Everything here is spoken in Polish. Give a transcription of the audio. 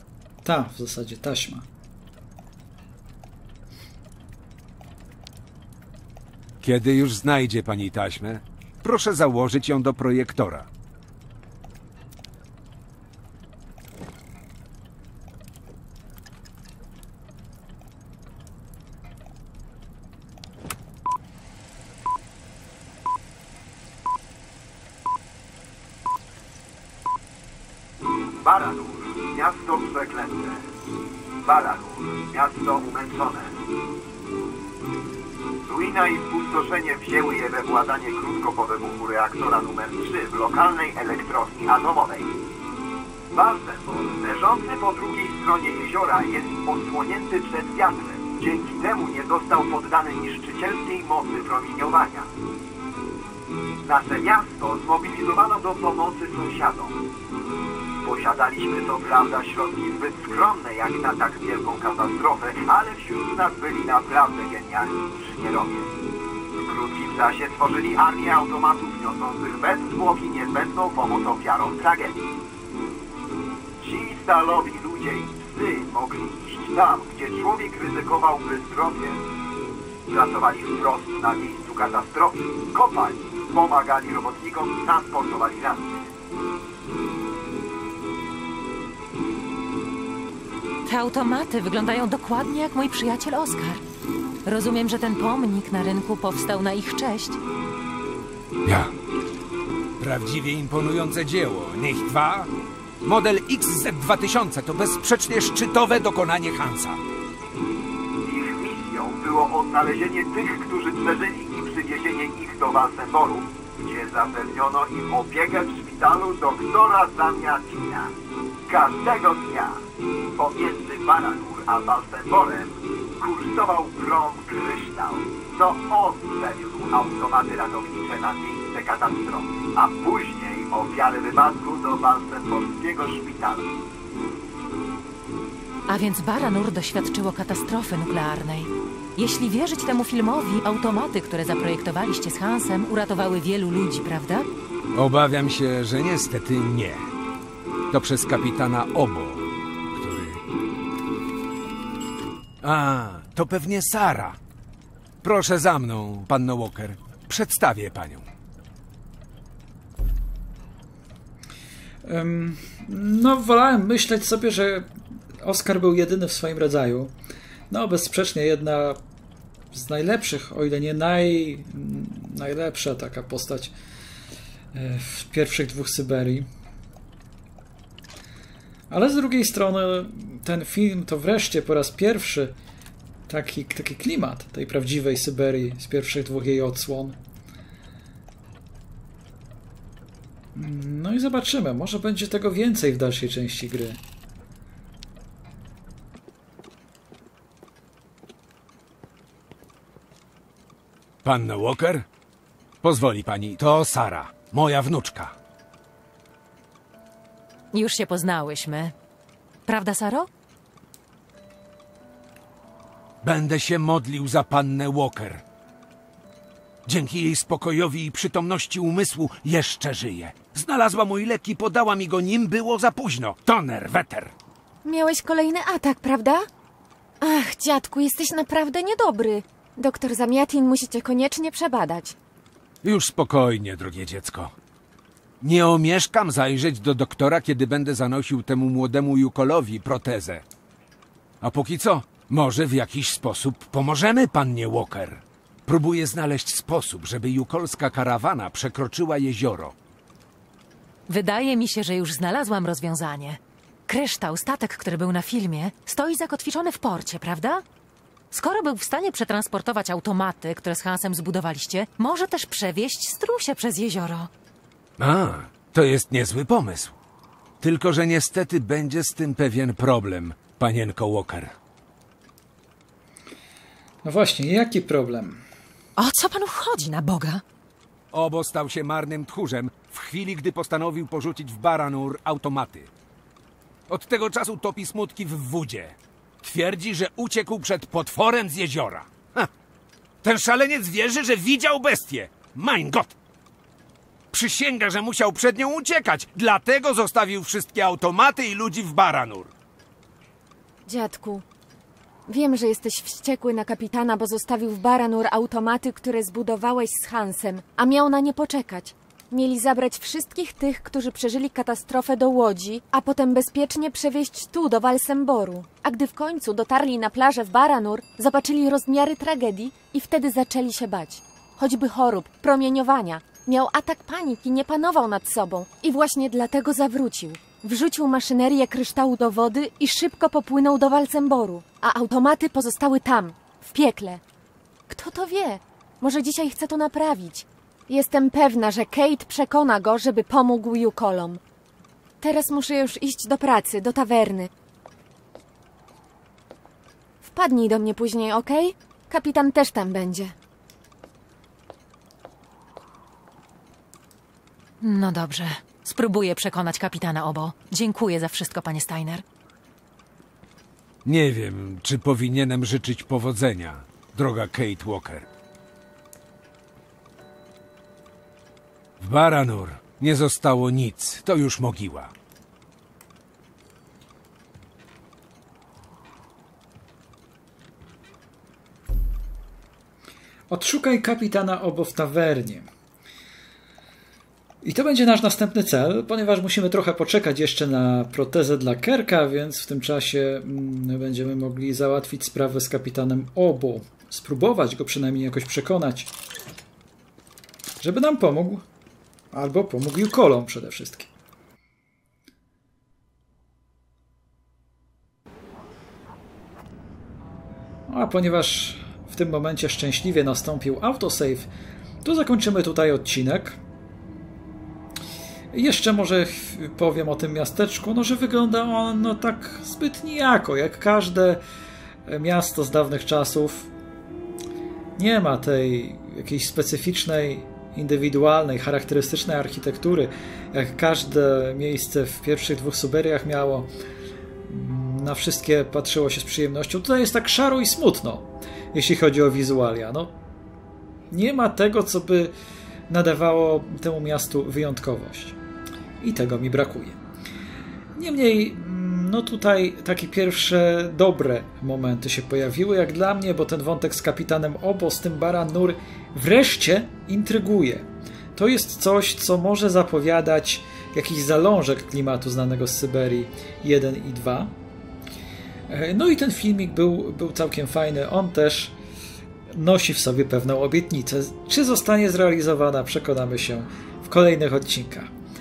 Ta w zasadzie, taśma. Kiedy już znajdzie pani taśmę, proszę założyć ją do projektora. Ruina i spustoszenie wzięły je we władanie krótko po wybuchu reaktora numer 3 w lokalnej elektrowni atomowej. Balsemor, leżący po drugiej stronie jeziora, jest odsłonięty przed wiatrem. Dzięki temu nie został poddany niszczycielskiej mocy promieniowania. Nasze miasto zmobilizowano do pomocy sąsiadom. Posiadaliśmy co prawda środki zbyt skromne jak na tak wielką katastrofę, ale wśród nas byli naprawdę genialni inżynierowie. W krótkim czasie tworzyli armię automatów niosących bez zwłoki niezbędną pomoc ofiarom tragedii. Ci stalowi ludzie i psy mogli iść tam, gdzie człowiek ryzykowałby zdrowie. Pracowali wprost na miejscu katastrofy, kopali, pomagali robotnikom i transportowali rannych. Te automaty wyglądają dokładnie jak mój przyjaciel Oskar. Rozumiem, że ten pomnik na rynku powstał na ich cześć. Ja. Prawdziwie imponujące dzieło. Niech dwa. Model XZ2000 to bezsprzecznie szczytowe dokonanie Hansa. Ich misją było odnalezienie tych, którzy przeżyli i przywiezienie ich do Walsenboru, gdzie zapewniono im opiekę w szpitalu doktora Zamiatina. Każdego dnia pomiędzy Baranur a Walsenborem kursował prom kryształ. To on przewiózł automaty ratownicze na miejsce katastrofy, a później ofiary wypadku do Walsenborskiego szpitala. A więc Baranur doświadczyło katastrofy nuklearnej. Jeśli wierzyć temu filmowi, automaty, które zaprojektowaliście z Hansem, uratowały wielu ludzi, prawda? Obawiam się, że niestety nie. To przez kapitana Obo, który... A, to pewnie Sara. Proszę za mną, panno Walker. Przedstawię panią. Ym, no, wolałem myśleć sobie, że Oscar był jedyny w swoim rodzaju. No, bezsprzecznie jedna z najlepszych, o ile nie naj, najlepsza taka postać e, w pierwszych dwóch Syberii. Ale z drugiej strony ten film to wreszcie po raz pierwszy taki, taki klimat tej prawdziwej Syberii z pierwszych dwóch jej odsłon. No i zobaczymy, może będzie tego więcej w dalszej części gry. Panna Walker? Pozwoli pani, to Sara, moja wnuczka. Już się poznałyśmy. Prawda, Saro? Będę się modlił za pannę Walker. Dzięki jej spokojowi i przytomności umysłu jeszcze żyje. Znalazła mój lek i podała mi go, nim było za późno. Toner, weter. Miałeś kolejny atak, prawda? Ach, dziadku, jesteś naprawdę niedobry. Doktor Zamiatin musi cię koniecznie przebadać. Już spokojnie, drogie dziecko. Nie omieszkam zajrzeć do doktora, kiedy będę zanosił temu młodemu Jukolowi protezę. A póki co, może w jakiś sposób pomożemy pannie Walker. Próbuję znaleźć sposób, żeby jukolska karawana przekroczyła jezioro. Wydaje mi się, że już znalazłam rozwiązanie. Kryształ, statek, który był na filmie, stoi zakotwiczony w porcie, prawda? Skoro był w stanie przetransportować automaty, które z Hansem zbudowaliście, może też przewieźć strusie przez jezioro. A, to jest niezły pomysł. Tylko, że niestety będzie z tym pewien problem, panienko Walker. No właśnie, jaki problem? O co panu chodzi na Boga? Obo stał się marnym tchórzem w chwili, gdy postanowił porzucić w Baranur automaty. Od tego czasu topi smutki w wódzie. Twierdzi, że uciekł przed potworem z jeziora. Ha! Ten szaleniec wierzy, że widział bestię. Mein Gott! Przysięga, że musiał przed nią uciekać, dlatego zostawił wszystkie automaty i ludzi w Baranur. Dziadku, wiem, że jesteś wściekły na kapitana, bo zostawił w Baranur automaty, które zbudowałeś z Hansem, a miał na nie poczekać. Mieli zabrać wszystkich tych, którzy przeżyli katastrofę do łodzi, a potem bezpiecznie przewieźć tu, do Walsemboru. A gdy w końcu dotarli na plażę w Baranur, zobaczyli rozmiary tragedii i wtedy zaczęli się bać. Choćby chorób, promieniowania. Miał atak paniki, nie panował nad sobą i właśnie dlatego zawrócił. Wrzucił maszynerię kryształu do wody i szybko popłynął do Walcemboru, a automaty pozostały tam, w piekle. Kto to wie? Może dzisiaj chce to naprawić. Jestem pewna, że Kate przekona go, żeby pomógł Jukolom. Teraz muszę już iść do pracy, do tawerny. Wpadnij do mnie później, okej? Kapitan też tam będzie. No dobrze. Spróbuję przekonać kapitana Obo. Dziękuję za wszystko, panie Steiner. Nie wiem, czy powinienem życzyć powodzenia, droga Kate Walker. W Baranur nie zostało nic, to już mogiła. Odszukaj kapitana Obo w tawernie. I to będzie nasz następny cel, ponieważ musimy trochę poczekać jeszcze na protezę dla Kerka, więc w tym czasie mm, będziemy mogli załatwić sprawę z kapitanem Obo. Spróbować go przynajmniej jakoś przekonać, żeby nam pomógł, albo pomógł Jukolom przede wszystkim. A ponieważ w tym momencie szczęśliwie nastąpił autosave, to zakończymy tutaj odcinek. Jeszcze może powiem o tym miasteczku, no że wygląda ono tak zbyt nijako, jak każde miasto z dawnych czasów. Nie ma tej jakiejś specyficznej, indywidualnej, charakterystycznej architektury, jak każde miejsce w pierwszych dwóch Suberiach miało. Na wszystkie patrzyło się z przyjemnością. Tutaj jest tak szaro i smutno, jeśli chodzi o wizualia. No, nie ma tego, co by nadawało temu miastu wyjątkowość. I tego mi brakuje. Niemniej, no tutaj takie pierwsze dobre momenty się pojawiły, jak dla mnie, bo ten wątek z kapitanem Obo, z tym Baran Nur wreszcie intryguje. To jest coś, co może zapowiadać jakiś zalążek klimatu znanego z Syberii 1 i 2. No i ten filmik był, był całkiem fajny. On też nosi w sobie pewną obietnicę. Czy zostanie zrealizowana, przekonamy się w kolejnych odcinkach.